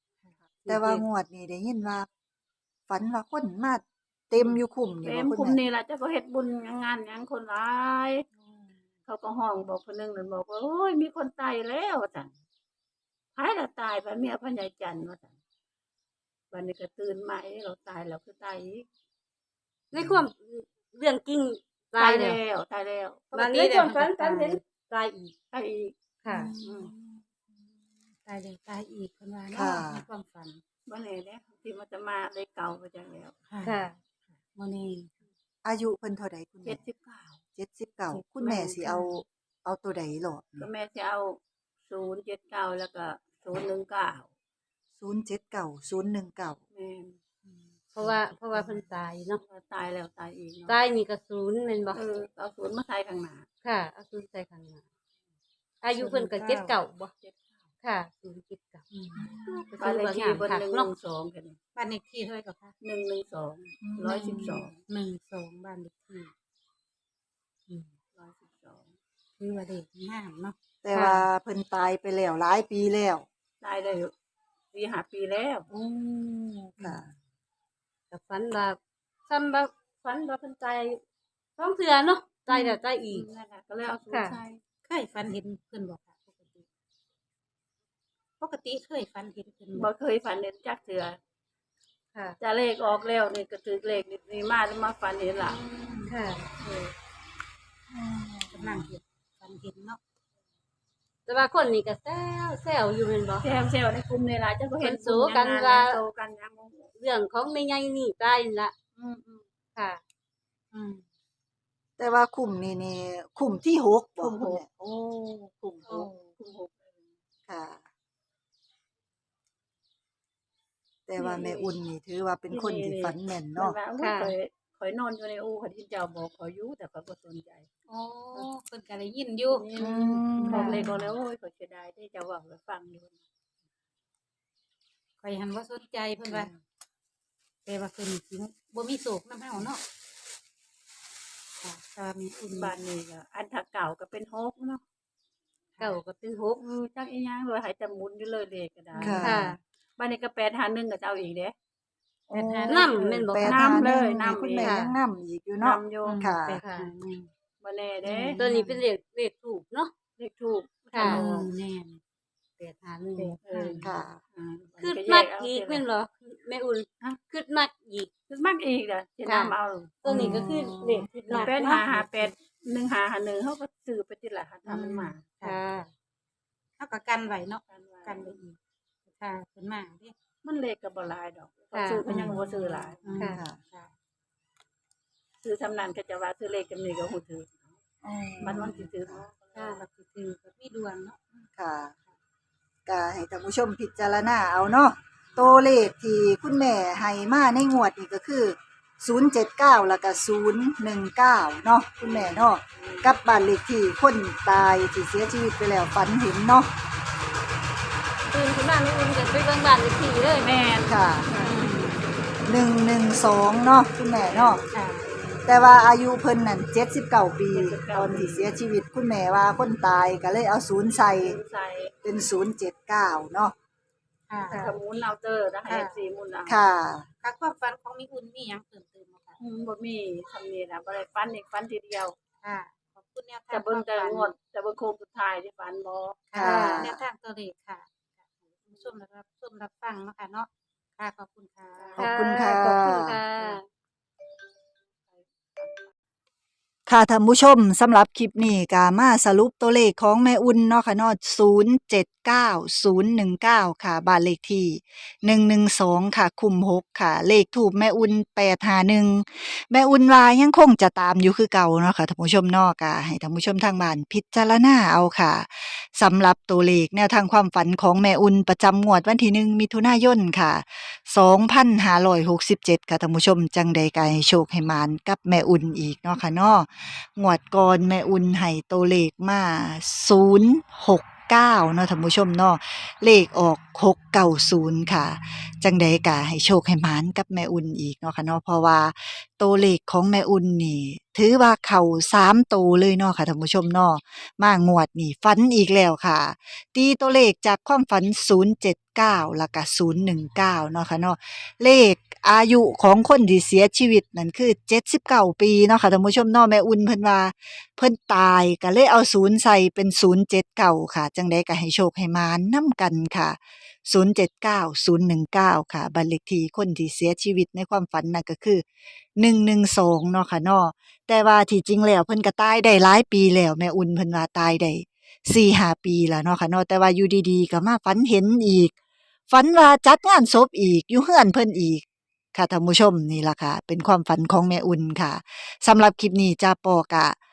แต่ว่างวดนี้ได้ยินว่า ฝันว่าคนมาเต็มอยู่คุ้มนี่เต็บ่มคุคุณมแม่นี่ล่ะเจ้าก็เฮ็ดบุญงานหยังคนหลาย เขาก็ห้องบอกคนหนึงนั่นบอกว่าโอ้ยมีคนตายแล้วว่าซั่นพายละตายไปเมียพญายจันทร์ว่าซั่นวันนี้ก็ตื่นมาเอ๊ะเราตายแล้วคือตายอีก ในความเรื่องจริงตายแล้วแล้วตายแล้วบางเรื่องความฝันฝันเห็นตายอีกตายอีก ค่ะอืม ตายเลยตายอีกคนว่าค่ะเนาะในความฝันบ่แน่เด้ที่มันจะมาได้เก่าไปจังแล้วค่ะค่ะโมนี่อายุเพิ่นเท่าใดคุณเจ็แม่ดสิบเก้า79คุณแม่สิเอาเอาตัวใดหรอก็แม่จะเอาศูนย์เจ็ดเก้าแล้วก็ศูนย์หนึ่งเก้า079 019แม่นเพราะว่าเพราะว่าเพิ่นตายเนาะว่าตายแล้วตายอีกเนาะตายนี่ก็ศูนย์แม่นบ่เออเอาศูนย์มาใส่ข้างหน้าค่ะเอาศูนย์ใส่ข้างหน้า อายุเพิ่นก็เจ็ดเก่าบ่เจ็ดเก้าค่ะศูนย์เจ็ดเก่าอืมก็บ้านเลถือขว่าที่งามบนคักหนึ่งหเนาะนึ่งสองกันบ้านเลขที่เท่าไหร่ก็ค่ะหนึ่งหนึ่งสองร้อยสิบสองหนึ่งสองบ้านเลขที่อืมร้อยสิบสองคือว่าเด็กงามเนาะแต่ว่าเพิ่นตายไปแล้วหลายปีแล้วตายได้สี่ห้าปีแล้วโอ้ค่ะก็ฝันว่าซ้ำว่าฝันว่าเพิ่นตายท้องเถื่อเนาะตายแล้วตายอีกนั่นแหละก็เลยเอาศูนค่ะย์ใส่ เคยฝันเห็นเพื่อนบอกค่ะปกติ ปกติเคยฝันเห็นเพื่อนบบ่อกเคยฝันเห็นจักเถื่อค่ะจะเลขออกแล้วนี่ก็ถือเลขนี่นี่มาแล้วมาฝันเห็นล่ะค่ะเออกำลังเห็นฝันเห็นเนาะแต่ว่าคนนี้ก็แซวแซวอยู่แม่นบ่ แซวแซวในกลุ่มนี่ล่ะเจ้าก็เห็นเพิ่นสู้กันว่าโซกันยังงงเรื่องของแม่ใหญ่นี่ตายนี่ละอืมอืมค่ะ อืม แต่ว่าคุ้มนี่นี่คุ้มที่หกบ่คุ้มหกณแโอ้คุ้มหโอ้กคุ้มหกค่ะ แต่ว่าแม่อุ่นนี่ถือว่าเป็นคนที่ฝันแม่นมันเนาะว่าโอ้ยค่ะข่อยข่อยนอนอยู่ในอู่ข่อยที่เจ้าบอกข่อยอยู่แต่ข่อยบ่สนใจโอ้เพิ่นก็ได้ยินอยู่นี่อืมบอกเลยบอกแล้วโอ้ยข่อยเสียดายที่เจ้าเว้าให้ฟังอยู่คอยหันว่าสนใจเพิ่นว่าแต่ว่าเพิ่นสิบ่มีโศกนำเฮาเนาะ ค่ะตามีอุ่นบ้านนี้ก็อันถ้าเก่าก็เป็นหกเนาะเก่าก็เป็นหกเออจักอีหยังเลยให้แต่หมุนอยู่เลยเลขก็ได้ค่ะ ค่ะ บ้านนี้ก็8 5 1ก็จะเอาอีกเด้เป็นหาน้ำแม่นบ่แปดน้ำเลยหาหงน้ำ คุณแม่อีกยังน้ำอีกอยู่เนาะนำอยู่ค่ะแปดหาหนึ่งบ่แน่เด้ตัวนี้เป็นเลขเลขถูกเนาะ เลขถูกค่ะ อืมแน่น แปดหาหนึ่งเออค่ะ อ่าคือก็แยมักเอาอีกเสร็จแม่นแล้วบ่แม่อุ่นคือมักอีก คือมักอีกเด้อสินำเอาตัวนี้ก็คือเลขที่มักแปดเนาะห้าห้าแปดหนึ่งห้าห้าหนึ่งเขาก็ซื้อไปติละหาทำมันมาค่ะเฮาาก็กันไว้เนาะกันไว้กันไว้อีกค่ะขึ้นมาเด้มันเลขก็บ่หลายดอกค่ะซื้อก็ยังบ่ซื้อหลาย อืมค่ะ ค่ะซื้อสำนันก็จะว่าซื้อเลขจำนี้ก็ฮู้ถืออ๋อมันมันสิถือค่ะแบบสิถือก็มีดวงเนาะค่ะ ก็ให้ท่านผู้ชมพิจารณาเอาเนาะตัวเลขที่คุณแม่ให้มาในงวดนี่ก็คือ 079 แล้วก็ 019 เนาะคุณแม่เนาะกับบ้านเลขที่คนตายที่เสียชีวิตไปแล้วฝันเห็นเนาะตื่นขึ้นมาไม่อุ่นกันไปเบิ่งบ้านเลขที่เลยแม่นค่ะอืม112 เนาะคุณแม่เนาะค่ะ แต่ว่าอายุเพิ่นนั่น79ปีตอนที่เสียชีวิตคุณแม่ว่าคนตายก็เลยเอาศูนย์ใส่ใส่เป็น079เนาะค่ะขมุนเอาเตอร์นะให้ค่ะ สีมุนเอาค่ะ ค่ะความฝันของมีอุ่นมีหยังเพิ่มเติมบ่คะอืมบ่มีคำนี้นะบ่ได้ฟันอีกฟันทีเดียว ค่ะขอบคุณแนวทางจะเบิ่งแต่ความงฝัวดจะเบิ่งโค้งสุดท้ายที่ฟันบ่ ค่ะ แนวทางตัวเลขค่ะคุณผู้ชมนะครับชมรับฟังเนาะค่ะเนาะค่ะขอบคุณค่ะ ขอบคุณค่ะ ขอบคุณค่ะ ค่ะท่านผู้ชมสำหรับคลิปนี้ก็มาสรุปตัวเลขของแม่อุ่นเนาะค่ะเนาะ 9019 ค่ะบ้านเลขที่ 112 ค่ะคุม6ค่ะ เลขถูกแม่อุ่น851แม่อุ่นวายังคงจะตามอยู่คือเก่าเนาะค่ะท่านผู้ชมเนาะก็ให้ท่านผู้ชมทางบ้านพิจารณาเอาค่ะสำหรับตัวเลขแนวทางความฝันของแม่อุ่นประจำงวดวันที่1มิถุนายนค่ะ 2,567 ค่ะท่านผู้ชมจังใดก็ให้โชคให้มานกับแม่อุ่นอีกเนาะค่ะเนาะงวดก่อนแม่อุ่นให้ตัวเลขมา 06 เนาะท่านผู้ชมเนาะเลขออก690ค่ะ จังใดก็ให้โชคให้หมานกับแม่อุ่นอีกเนาะค่ะเนาะเพราะว่าตัวเลขของแม่อุ่นนี่ ถือว่าเข้า3ตัวเลยเนาะค่ะท่านผู้ชมเนาะมางวดนี่ฝันอีกแล้วค่ะ ตีตัวเลขจากความฝัน 079 แล้วก็019เนาะค่ะเนาะเลขอายุของคนที่เสียชีวิตนั่นคือ 79 ปีเนาะค่ะท่านผู้ชมเนาะแม่อุ่นเพิ่นว่าเพิ่นตายก็เลยเอาศูนย์ใส่เป็น 079 ค่ะ จังได๋ก็ให้โชคให้มานนำกันค่ะ 079 019 ค่ะบัตรเลขที่คนที่เสียชีวิตในความฝันนั่นก็คือ 112 เนาะค่ะเนาะแต่ว่าที่จริงแล้วเพิ่นก็ตายได้หลายปีแล้ว แม่อุ่นเพิ่นว่าตายได้สี่ห้าปีแล้วเนาะค่ะเนาะแต่ว่าอยู่ดีๆก็มาฝันเห็นอีก ฝันว่าจัดงานศพอีก อยู่เฮือนเพิ่นอีกค่ะท่านผู้ชมนี่ล่ะค่ะ เป็นความฝันของแม่อุ่นค่ะสำหรับคลิปนี้จ้าปอกะ